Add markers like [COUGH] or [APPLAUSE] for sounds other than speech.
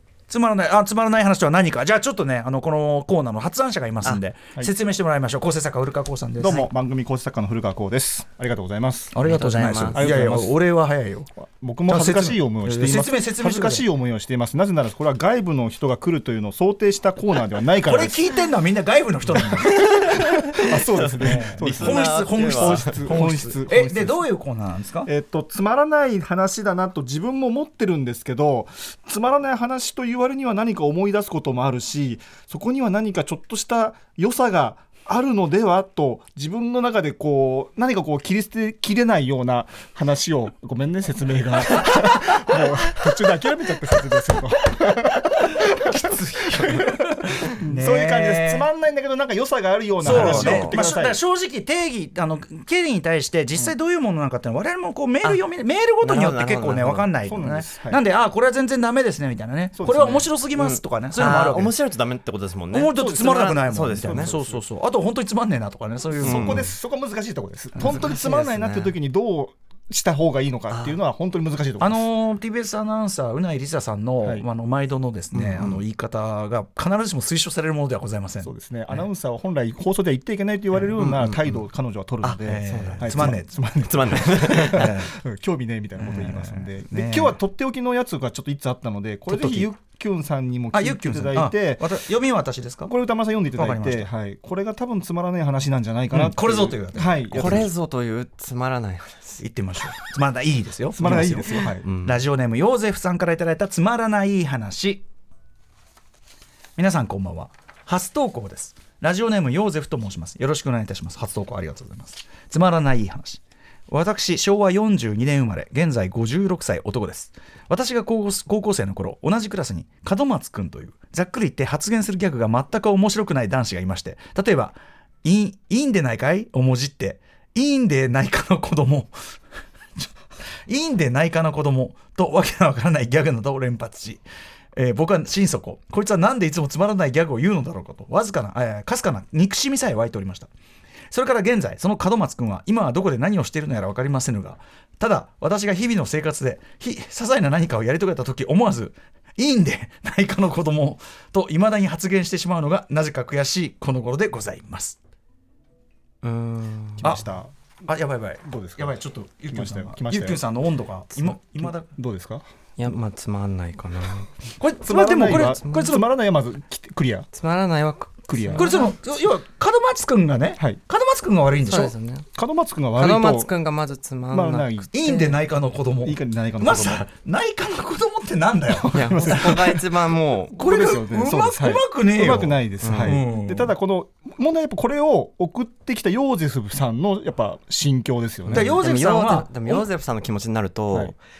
つまらないあつまらない話とは何かじゃあちょっとねあのこのコーナーの発案者がいますんで、説明してもらいましょう構成作家古川光さんです。どうも、番組構成作家の古川光です。ありがとうございます。ありがとうございます。ありがとうございますやいや、お礼は早いよ。僕も恥ずかしい思いをしています。説明説明して恥ずくださいかしい思いをしています。なぜなら、これは外部の人が来るというのを想定したコーナーではないかこられです。聞いてんのはみんな外部の人なんだ。あ、そうですね。そうですね本質、本質、本質本質本質。え、本質で、どういうコーナーなんですかえっと、つまらない話だなと自分も思ってるんですけどつまらない話と言われには何か思い出すこともあるしそこには何かちょっとした良さがあるのではと自分の中でこう何かこう切り捨てきれないような話をごめんね説明 [LAUGHS] がもう途中で諦めちゃって説明するとそういう感じですつまんないんだけどなんか良さがあるようなそう話をね送っ、てくまあ、しだださい、から正直定義あの経理に対して実際どういうものなのかっていうのは我々もこうメール読みメールごとによって結構ねなるほど分かんないそうねなんですはいなんでああこれは全然ダメですねみたいなねそうこですねれは面白すぎますとかね、そういうのもあるあわーけ面です白いとダメってことですもんね。もうちょっとつまらなくないもんそうですよね。そうそうそうあと本当につまんねえなとかねそういうそこです、そこは難しいところです。本当につまらないなっていう時にどうした方がいいのかっていうのは本当に難しいとこあろです。のー TBS アナウンサー、うないりささんの,、はいあの毎度のですね、あの言い方が必ずしも推奨されるものではございません。そうですね、アナウンサーは本来放送では言っていけないと言われるような態度を彼女は取るので、えーはいつまんねえつまんねつまんない。ええ [LAUGHS] うん興味ねえみたいなことを言いますんで,、でね今日はとっておきのやつがちょっといつあったのでこれぜひゆっきゅんさんにもーあ、聞ゆっいきてゅいんさたんだいあてわた読みは私ですかこれ歌丸さん読んでいただわい、かりましてはい、これが多分つまらない話なんじゃないかなうんこれぞというやつはい、これぞというつまらない話。言ってみましょう。つまらないいいですよ。つまらないですよ、はいラジオネームヨーゼフさんからいただいたつまらない話皆さんこんばんは初投稿ですラジオネームヨーゼフと申しますよろしくお願いいたします初投稿ありがとうございますつまらない話私昭和42年生まれ現在56歳男です私が高校高校生の頃同じクラスに門松くんというざっくり言って発言するギャグが全く面白くない男子がいまして例えば「いいいいんでないかい?」をもじって「いいんでないか?」の子供いいんでないかな子供とわけのわからないギャグなどを連発し、えー僕は心底こいつはなんでいつもつまらないギャグを言うのだろうかとわずかなえーかすかな憎しみさえ湧いておりましたそれから現在その門松君は今はどこで何をしているのやら分かりませぬがただ私が日々の生活でひ些細な何かをやり遂げた時思わず「いいんでないかの子供といまだに発言してしまうのがなぜか悔しいこの頃でございますうーん。来ましたあやばいやばいどうですかやばいちょっとゆっきゅんさんが来ましたよ来ましたゆよっきゅんさんの温度がいまいまだどうですかいや、まあ、つまんない [LAUGHS] かな。これつまでもこれはこれつつままらないはまずきクリアつまらないはクリアこれその要は門松くんがね、はい門松くんが悪いんでしそょうですよね。門松君が悪いと門松くんがまずつまんまあな。ないいいいいんで内科の子供いいか内科の子供まずさ内科の子供ってなんだよや、ここが一番もう、これがうそまうですよねそうですくうまくねえうよまくないです、はいうんでただこの問題はやっぱこれを送ってきたヨーゼフさんのやっぱ心境ですよだねヨーゼフさんはでもヨーゼフでもヨーゼフさんの気持ちになると、はい